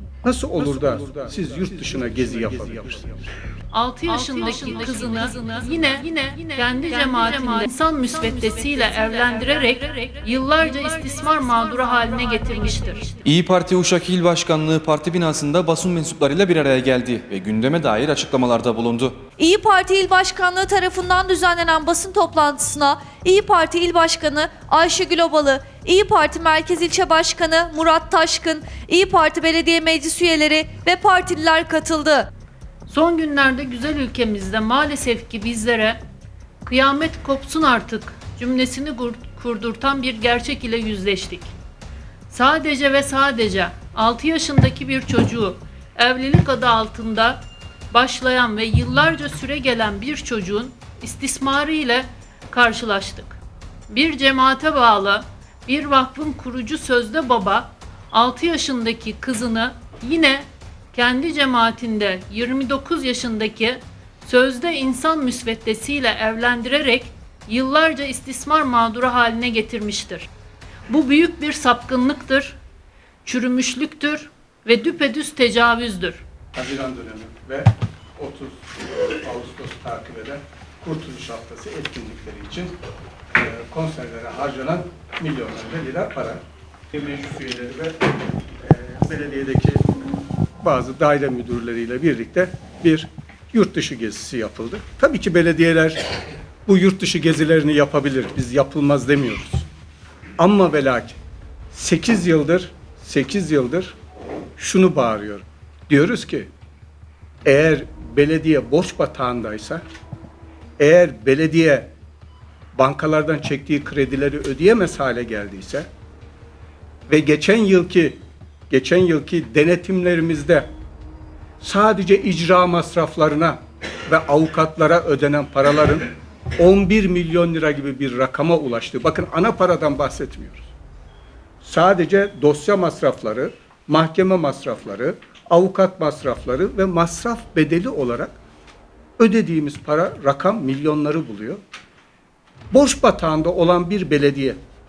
nasıl olur da siz yurt dışına gezi yapabilirsiniz? 6 yaşındaki kızını yine kendi cemaatinde insan müsveddesiyle evlendirerek yıllarca istismar mağduru haline getirmiştir. İyi Parti Uşak İl Başkanlığı parti binasında basın mensuplarıyla bir araya geldi ve gündeme dair açıklamalarda bulundu. İyi Parti İl Başkanlığı tarafından düzenlenen basın toplantısına İyi Parti İl Başkanı Ayşegül Obalı, İyi Parti Merkez İlçe Başkanı Murat Taşkın, İyi Parti Belediye Meclis üyeleri ve partililer katıldı. Son günlerde güzel ülkemizde maalesef ki bizlere kıyamet kopsun artık cümlesini kur- kurdurtan bir gerçek ile yüzleştik. Sadece ve sadece 6 yaşındaki bir çocuğu evlilik adı altında başlayan ve yıllarca süre gelen bir çocuğun istismarı ile karşılaştık. Bir cemaate bağlı bir vakfın kurucu sözde baba 6 yaşındaki kızını yine kendi cemaatinde 29 yaşındaki sözde insan müsveddesiyle evlendirerek yıllarca istismar mağduru haline getirmiştir. Bu büyük bir sapkınlıktır, çürümüşlüktür ve düpedüz tecavüzdür. Haziran dönemi ve 30 Ağustos takip eden Kurtuluş Haftası etkinlikleri için e, konserlere harcanan milyonlarca lira para. Meclis üyeleri ve e, belediyedeki bazı daire müdürleriyle birlikte bir yurt dışı gezisi yapıldı. Tabii ki belediyeler bu yurt dışı gezilerini yapabilir. Biz yapılmaz demiyoruz. Ama ve lakin 8 yıldır 8 yıldır şunu bağırıyor. Diyoruz ki eğer belediye borç batağındaysa eğer belediye bankalardan çektiği kredileri ödeyemez hale geldiyse ve geçen yılki geçen yılki denetimlerimizde sadece icra masraflarına ve avukatlara ödenen paraların 11 milyon lira gibi bir rakama ulaştı. Bakın ana paradan bahsetmiyoruz. Sadece dosya masrafları, mahkeme masrafları, avukat masrafları ve masraf bedeli olarak ödediğimiz para rakam milyonları buluyor. Borç batağında olan bir belediye